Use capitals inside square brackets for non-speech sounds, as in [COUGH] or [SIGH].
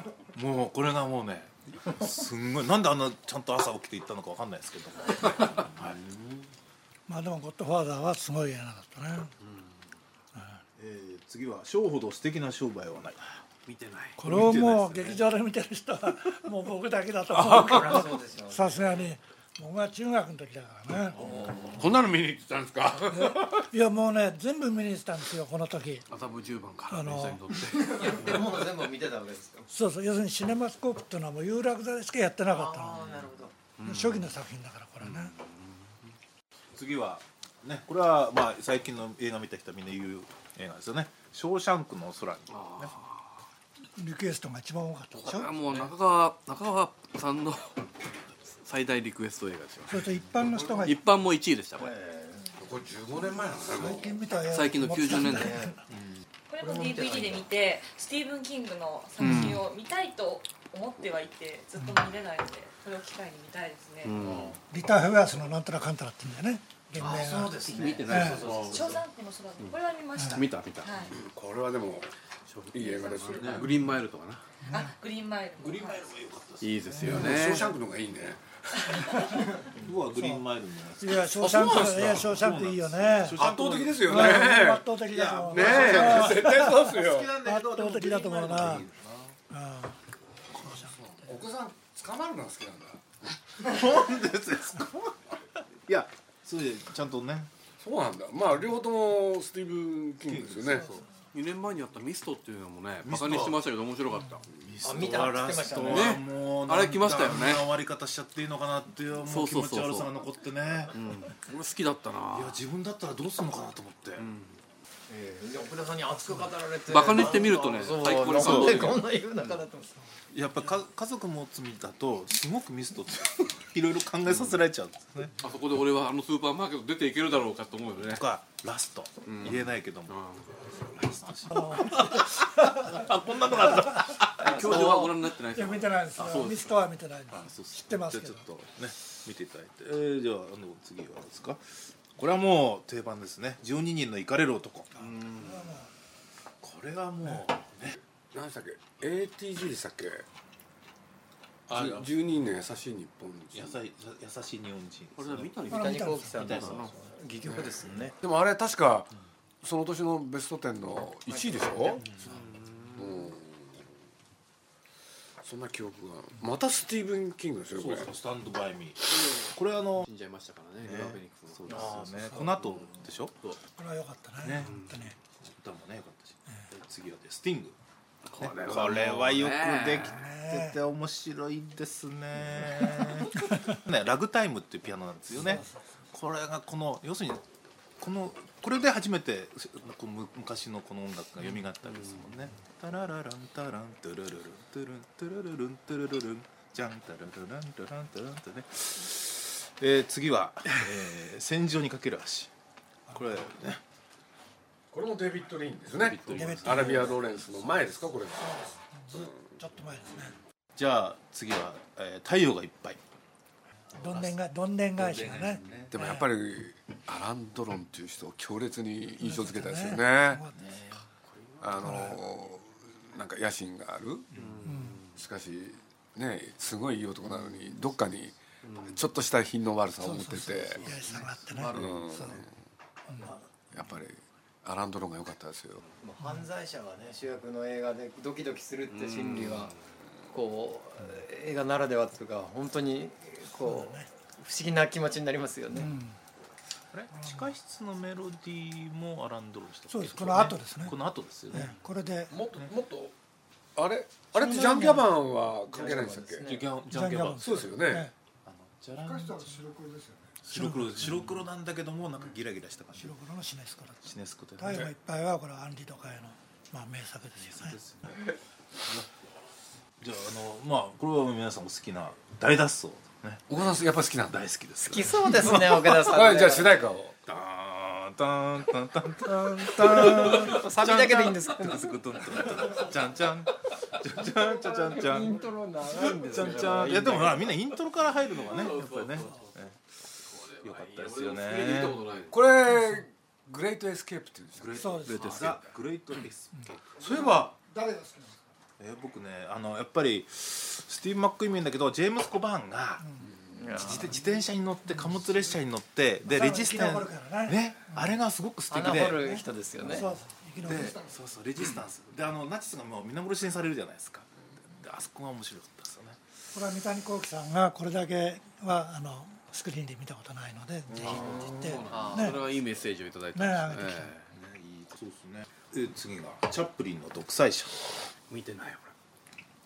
に、 [LAUGHS] もうこれがもうねすんごいなんであんなちゃんと朝起きて行ったのかわかんないですけども、はい、まあでも「ゴッドファーザー」はすごい映画だったねえー次は「賞ほど素敵な商売はない」見てないこれをもう劇場で見てる人 [LAUGHS] はもう僕だけだと思うけそりゃそうですよどさすがに僕は中学の時だからねこんなの見に行ってたんですかいやもうね全部見に行ってたんですよこの時麻布十番からあの連載にとってでももう全部見てたわけですよそうそう要するにシネマスコープっていうのはもう有楽座でしかやってなかああなるほどったの初期の作品だからこれね次はねこれはまあ最近の映画見た人はみんな言う映画ですよね「ショーシャンクの空に」リクエストが一番多かったでしこれはょもう中川中川さんの最大リクエスト映画ですよそれと一般の人が一般も1位でしたこれこれ15年前なんですね最近見た映画最近の90年代これも DVD で見てスティーブン・キングの作品を見たいと思ってはいて、ずっと見れないのでこれを機会に見たいですね、リター・フェアスのなんたらかんたらって言うんだよね原名がです見てないええ小三点の空でこれは見ました、見た見たはい、これはでもいい映画ですよねグリーンマイルとかなあグリーンマイルもいいですシよョーねシャンクの方がいいね僕はグリーンマイルのやついや、ショーシャンク、いや、ショーシャンクいいよね。圧倒的ですよね圧倒的だと思う。ねえ絶対そうですよ圧倒的だと思うな。うん子さん捕まるのが好きなんだなんでですか [LAUGHS] いやそれでちゃんとねそうなんだまあ両方ともスティーブン・キングですよね2年前にやったミストっていうのもねミバストカにしてましたけど面白かったあ見たラストはねもうあれ来ましたよねなんであんな終わり方しちゃっていいのかなっていうもそうう気そう持そちうそう悪さが残ってねいや俺好きだったな自分だったらどうするのかなと思ってええ奥田さんに熱く語られてバカにしてみるとねそう最高のなん感で動こんな言うのかなと思ってやっぱか家族持つ身だとすごくミストっていろいろ考えさせられちゃうんですねあそこで俺はあのスーパーマーケット出ていけるだろうかと思うよねとかラスト言えないけども教授はご覧になってないいでやすか見てないですそうですミストは見てないですそうそう知ってますけじゃどあちょっとね見ていただいて、えーじゃああの次はですかこれはもう定番ですね12人のイカれる男これはもうね何でしたっけ ATG でしたっけあじゅ12年優しい日本優人しい優しい日本人これは見たりほら見たんで幸喜すさんの見たいな戯曲ですねでもあれ確かその年のベスト10の1位でしょうんそんな記憶がまたスティーブン・キングですよそこうれそうスタンドバイミーこれあの死んじゃいましたからねグラフェニックスもあーねこの後でしょこれは良かったねね本当に歌もね良かったし、次はでスティングこれこれはよくできねてて面白いですね [LAUGHS] ねラグタイムっていうピアノなんですよねこれがこの要するにこのこれで初めてこうむ昔のこの音楽が蘇ったわけですもんね「タララランタランタララランタランタララランタララランじゃんタララランタランタラン」とねえー次は、えー「戦場にかける橋」これねこれもデビッド・リンですねデビッドリンアラビア・ローレンスの前ですかこれはちょっと前ですねじゃあ次は、えー太陽がいっぱい」どんでんがどんでん返しがねでもやっぱりアラン・ドロンっていう人を強烈に印象付けたですよすねごかったですあのなんか野心がある、しかしねすごいいい男なのにどっかにちょっとした品の悪さを持っててやりさがあってねそうやっぱりアラン・ドロンが良かったですよまあ犯罪者がね主役の映画でドキドキするって心理はこう映画ならではというか本当にこう不思議な気持ちになりますよね、あれ地下室のメロディーもアランドロンしたっけそうですこの後ですねこの後ですよねねこれでもっともっとあれあれってジャン・ギャバンは関係ないんでしたっけ、ジャンギャバンジジャンですねジャンギャバャンケバンンそうですよね、ねジャラン白黒白黒なんだけどもなんかギラギラした感じ白黒のシネスコだったシネスコで太陽ねがいっぱいはこれはアンリ・ドカヤのまあ名作ですよねじゃああのまあこれは皆さんお好きな大脱走ね岡田さんやっぱり好きなんだ大好きです好きそうです [LAUGHS] ね岡田さんねはいじゃあ主題歌をダーンタンタンタンタンタンサビだけでいいんですけどズクトントントンじゃんじゃんじゃんじゃんじゃんじゃんじゃんイントロ長いんですちゃよんちゃんいやでもほらみんなイントロから入るのがねやっぱりねえよかったですよね俺見たことないこれグレート・エスケープっていうんですかグレそうですートエスケープグレートエスケープそういえば誰が好きなんですかえー僕ねあのやっぱりスティーブ・マックイーメンだけどジェームス・コバーンが自自転車に乗って貨物列車に乗ってでまあレジスタン生き残るからスねねあれがすごく素敵穴で掘る人ですよねそうそう生き残でったそうそうレジスタンスであのナチスがもう皆殺しにされるじゃないですかであそこが面白かったですよねこれは三谷幸喜さんがこれだけはあのスクリーンで見たことないのでぜひって言あってーそれねはいいメッセージをいただいたんですねねええそうですねで次がチャップリンの独裁者見てないよ俺